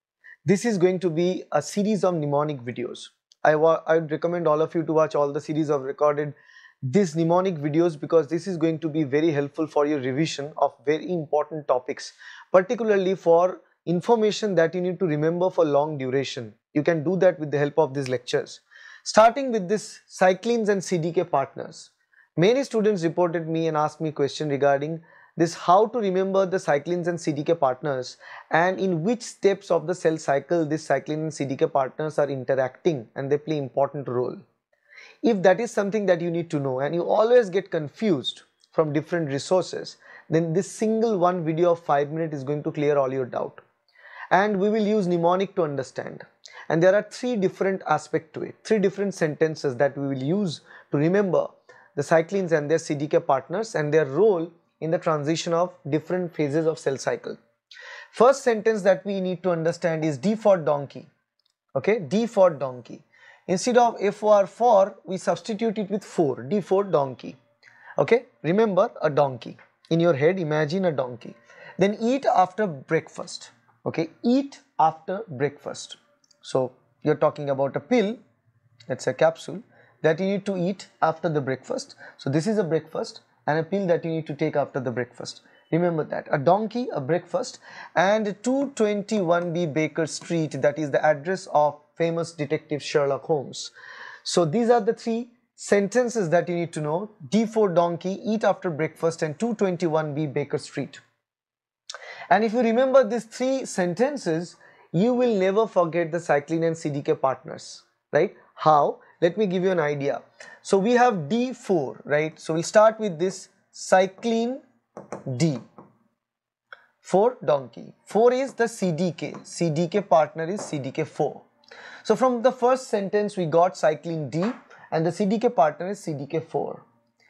This is going to be a series of mnemonic videos. I, I would recommend all of you to watch all the series of recorded these mnemonic videos because this is going to be very helpful for your revision of very important topics, particularly for information that you need to remember for long duration. You can do that with the help of these lectures. Starting with this cyclins and CDK partners. Many students reported me and asked me question regarding this how to remember the cyclins and CDK partners and in which steps of the cell cycle this cyclin and CDK partners are interacting and they play important role. If that is something that you need to know and you always get confused from different resources then this single one video of 5 minutes is going to clear all your doubt and we will use mnemonic to understand and there are three different aspects to it, three different sentences that we will use to remember the cyclins and their CDK partners and their role in the transition of different phases of cell cycle. First sentence that we need to understand is D for donkey. Okay, D for donkey. Instead of FOR for, we substitute it with 4, D for donkey. Okay, remember a donkey. In your head, imagine a donkey. Then eat after breakfast. Okay, eat after breakfast. So, you're talking about a pill, that's a capsule that you need to eat after the breakfast. So, this is a breakfast and a pill that you need to take after the breakfast. Remember that a donkey, a breakfast and 221B Baker Street that is the address of famous detective Sherlock Holmes. So these are the three sentences that you need to know D for donkey, eat after breakfast and 221B Baker Street. And if you remember these three sentences, you will never forget the cyclin and CDK partners, right? How? Let me give you an idea. So we have D4, right? So we'll start with this cyclin D. 4 donkey. 4 is the CDK. CDK partner is CDK4. So from the first sentence we got cyclin D and the CDK partner is CDK4.